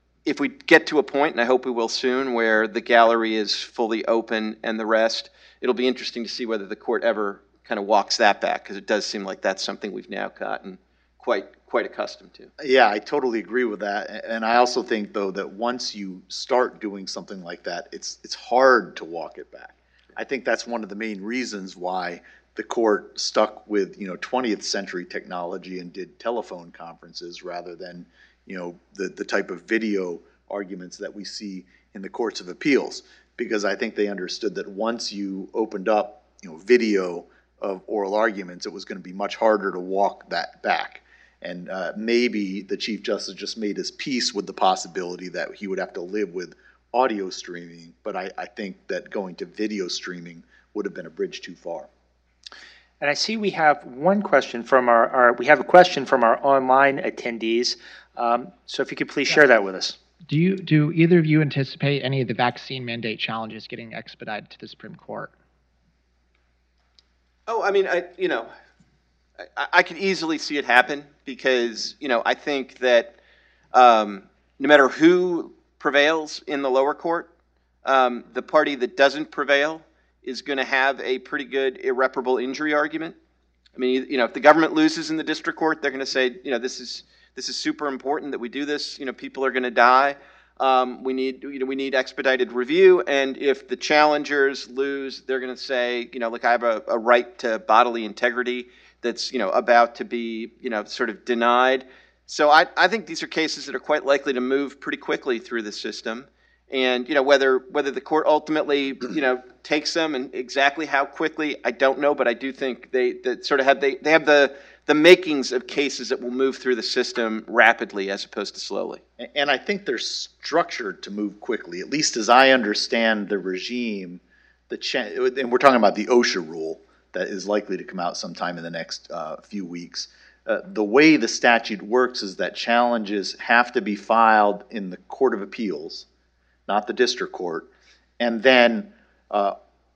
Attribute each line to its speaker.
Speaker 1: if we get to a point, and I hope we will soon, where the gallery is fully open and the rest, it'll be interesting to see whether the court ever kind of walks that back, because it does seem like that's something we've now gotten quite quite accustomed to.
Speaker 2: Yeah, I totally agree with that. And I also think though that once you start doing something like that, it's it's hard to walk it back. I think that's one of the main reasons why the court stuck with you know 20th century technology and did telephone conferences rather than you know the the type of video arguments that we see in the courts of appeals. Because I think they understood that once you opened up you know video of oral arguments it was going to be much harder to walk that back. And uh, maybe the chief justice just made his peace with the possibility that he would have to live with audio streaming but I, I think that going to video streaming would have been a bridge too far.
Speaker 3: And I see we have one question from our, our we have a question from our online attendees. Um, so if you could please share that with us.
Speaker 4: Do you do either of you anticipate any of the vaccine mandate challenges getting expedited to the Supreme Court?
Speaker 1: Oh, I mean, I you know, I, I could easily see it happen because you know I think that um, no matter who prevails in the lower court, um, the party that doesn't prevail is going to have a pretty good irreparable injury argument. I mean, you know, if the government loses in the district court, they're going to say, you know, this is this is super important that we do this. You know, people are going to die. Um, we need you know we need expedited review. And if the challengers lose, they're going to say, you know, look, I have a, a right to bodily integrity that's you know about to be you know sort of denied. So I, I think these are cases that are quite likely to move pretty quickly through the system. And you know whether whether the court ultimately you know takes them and exactly how quickly I don't know, but I do think they that sort of have they, they have the the makings of cases that will move through the system rapidly as opposed to slowly.
Speaker 2: And I think they're structured to move quickly, at least as I understand the regime. The cha- and we're talking about the OSHA rule that is likely to come out sometime in the next uh, few weeks. Uh, the way the statute works is that challenges have to be filed in the Court of Appeals, not the district court, and then uh,